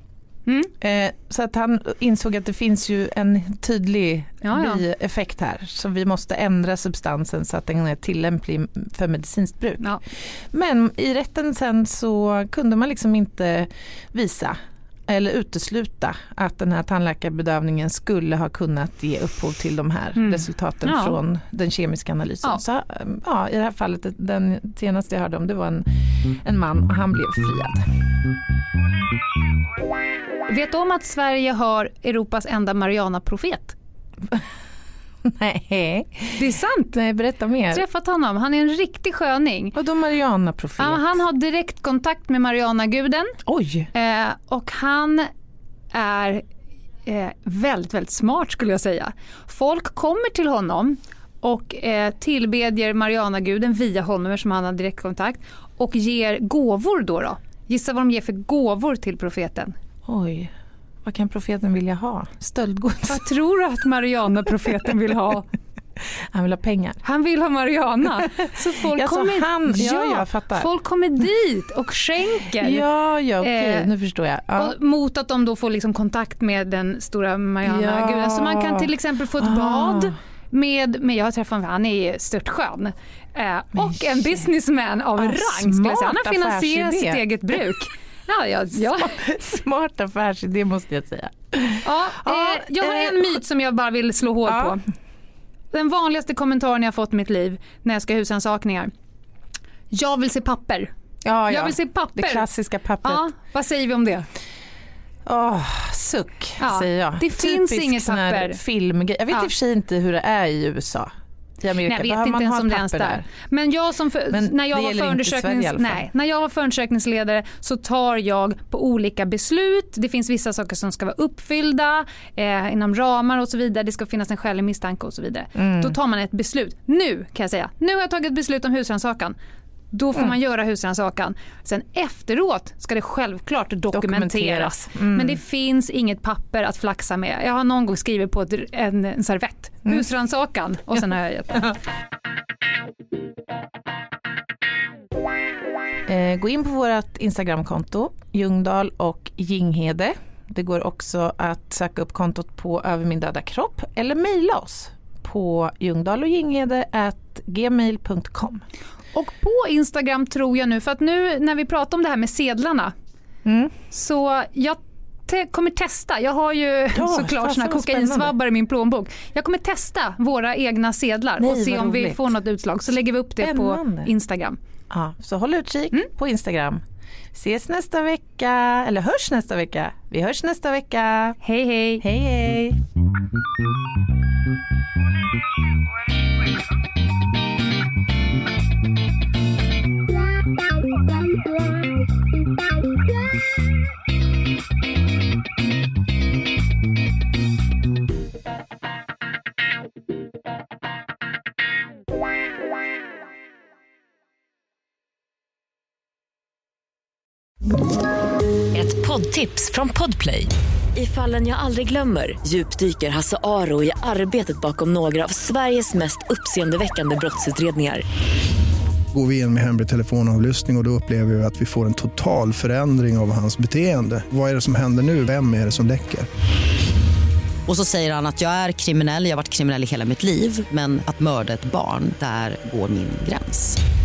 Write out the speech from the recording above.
Mm. Eh, så att han insåg att det finns ju en tydlig Ja, ja. bieffekt här. Så vi måste ändra substansen så att den är tillämplig för medicinskt bruk. Ja. Men i rätten sen så kunde man liksom inte visa eller utesluta att den här tandläkarbedövningen skulle ha kunnat ge upphov till de här Mm. resultaten Ja. från den kemiska analysen. Ja. Så ähm, ja, i det här fallet, den senaste jag hörde om det var en, en man och han blev friad. Vet du om att Sverige har Europas enda Mariana-profet? Nej, Det är sant. nej berätta mer. Träffat honom. Han är en riktig sköning. Vadå Mariana-profet? Ja, han har direkt kontakt med Mariana-guden Oj! eh, och han är eh, väldigt, väldigt smart skulle jag säga. Folk kommer till honom och eh, tillbedjer Mariana-guden via honom eftersom han har direktkontakt och ger gåvor då. då. Gissa vad de ger för gåvor till profeten. Oj. Vad kan profeten vilja ha? Stöldgods? Vad tror du att Mariana-profeten vill ha? Han vill ha pengar. Han vill ha Mariana. Så folk Alltså, kommer, han- ja, jag fattar. folk kommer dit och skänker. Ja, ja okej, Eh, nu förstår jag. Ja. Mot att de då får liksom kontakt med den stora Mariana-guden. Ja. Så man kan till exempel få ett Ah. bad med, med jag har träffat honom, han är störtskön. Eh, och en businessman av Ah, rang. Han har finansierat sitt eget bruk. Ja, ja, ja. Smart affärsidé måste jag säga. ja, eh, jag har en eh, myt som jag bara vill slå hål Ja. på. Den vanligaste kommentaren jag har fått i mitt liv när jag ska ha husansakningar. Jag vill se papper. Ja, ja. Jag vill se papper. Det klassiska pappret. Ja, vad säger vi om det? Åh, suck Ja, säger jag. det finns inget papper. Filmgrej. Jag vet Ja. i och för sig inte hur det är i USA. I Amerika. Nej, jag vet inte ens om det ens där. där? Men jag som för, Men när, jag var Sverige förundersöknings, nej, när jag var förundersökningsledare så tar jag på olika beslut. Det finns vissa saker som ska vara uppfyllda eh, inom ramar och så vidare. Det ska finnas en skälig misstanke och så vidare. Mm. Då tar man ett beslut. Nu kan jag säga, nu har jag tagit beslut om husrannsakan. Då får man göra husrannsakan. Sen efteråt ska det självklart dokumenteras. Mm. Men det finns inget papper att flaxa med. Jag har någon gång skrivit på en, en servett. Husrannsakan. Och sen har jag gett det. Eh, gå in på vårt Instagramkonto, Ljungdahl och Ginghede. Det går också att söka upp kontot på Över min döda kropp eller mejla oss på ljungdahlochginghede.gmail.com. Och på Instagram tror jag nu, för att nu när vi pratar om det här med sedlarna, Mm. så jag te- kommer testa. Jag har ju såklart fasen såna kokainsvabbar i min plånbok. Jag kommer testa våra egna sedlar Nej, och se om vi får något utslag. Så lägger vi upp det Spännande. på Instagram. Ja, så håll utkik på Instagram. Ses nästa vecka, eller hörs nästa vecka. Vi hörs nästa vecka. Hej hej! Hej hej! Ett poddtips från Podplay. I fallen jag aldrig glömmer djupdyker Hasse Aro i arbetet bakom några av Sveriges mest uppseendeväckande brottsutredningar. Går vi in med hemlig telefonavlyssning och, och då upplever vi att vi får en total förändring av hans beteende. Vad är det som händer nu? Vem är det som läcker? Och så säger han att jag är kriminell, jag har varit kriminell i hela mitt liv men att mörda ett barn, där går min gräns.